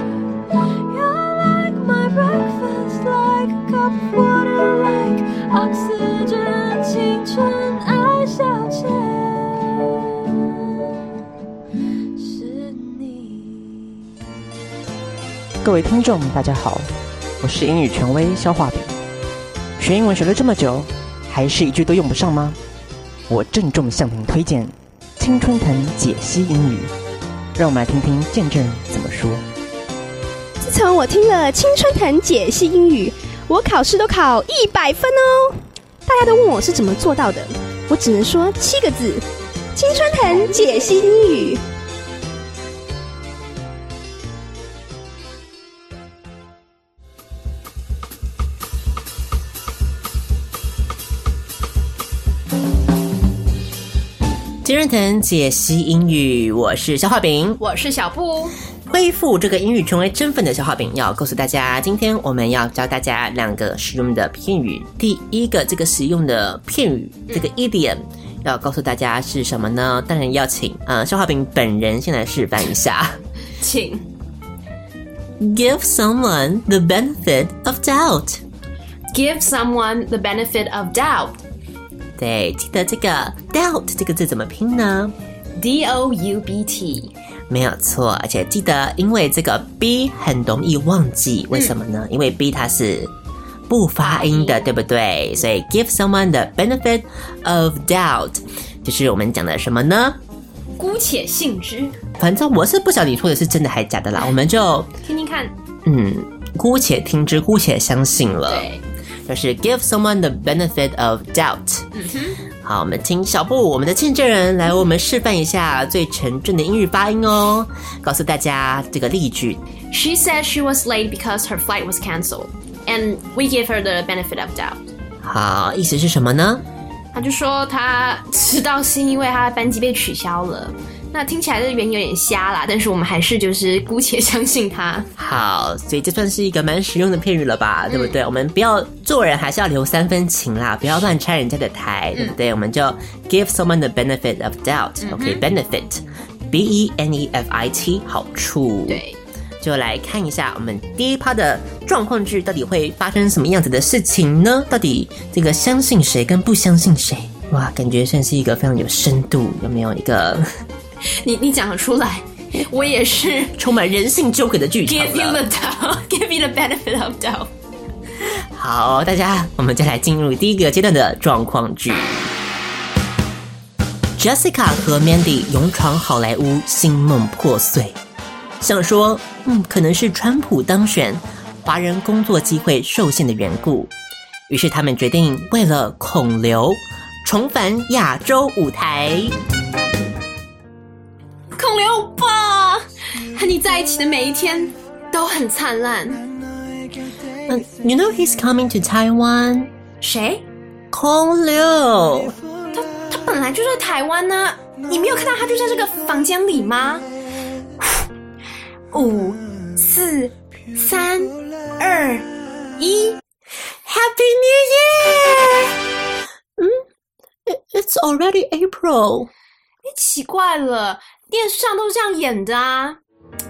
You're like my breakfast, like a cup of water, like oxygen. 青春爱消遣，是你。各位听众，大家好，我是英语权威肖化饼。学英文学了这么久，还是一句都用不上吗？我郑重向您推荐《青春藤解析英语》，让我们来听听见证人怎么说。自从我听了青春藤解析英语，我考试都考一百分哦。大家都问我是怎么做到的，我只能说七个字：青春藤解析英语。金润腾解析英语，我是消化饼。我是小布，恢复这个英语成为真粉的消化饼，要告诉大家，今天我们要教大家两个实用的片语。第一个，这个实用的片语，这嗯个 idiom，要告诉大家是什么呢？当然要请呃消化饼本人先来示范一下。请 Give someone the benefit of doubt。 give someone the benefit of doubt. 对，记得这个 doubt 这个字怎么拼呢？ D O U B T. 没有错，而且呃记得，因为这个 b 很容易忘记，为什么呢？因为 b 它是不嗯发音的，对不对？所以 give someone the benefit of doubt，就是我们讲的什么呢？姑且信之，反正我是不晓得你说的是真的还是假的啦，我们就听听看。嗯，姑且听之，姑且相信了。对，就是 give someone the benefit of doubt。好，嗯我们请小布，我们的见证人来为我们示范一下最纯正的英语发音哦，告诉大家这个例句。 She said she was late because her flight was cancelled, and we gave her the benefit of doubt. 好，意思是什么呢？他就说他迟到是因为他的班机被取消了。那听起来这原因有点瞎啦，但是我们还是就是姑且相信他。好，所以这算是一个蛮实用的片语了吧，嗯对不对？我们不要做人还是要留三分情啦，不要乱拆人家的台，对不嗯对？我们就 give someone the benefit of doubt，OK，benefit、b e n e f i t 好处，对，就来看一下我们第一趴的状况剧到底会发生什么样子的事情呢？到底这个相信谁跟不相信谁？哇，感觉算是一个非常有深度，有没有一个 你你讲得出来，我也是充满人性纠葛的剧场 give you 了 the doubt, give you the benefit of doubt。好，大家，我们再来进入第一个阶段的状况剧。Jessica 和 Mandy 勇闯好莱坞，心梦破碎，想说，嗯，可能是川普当选，华人工作机会受限的缘故，于是他们决定为了孔刘重返亚洲舞台。孔刘吧，和你在一起的每一天都很灿烂。嗯、y o u know he's coming to Taiwan，谁？孔刘。他他本来就在台湾呢、你没有看到他就在这个房间里吗？ 五、四、三、二、一 Happy New Year！嗯，it-，It's already April。哎奇怪了，电视上都是这样演的啊！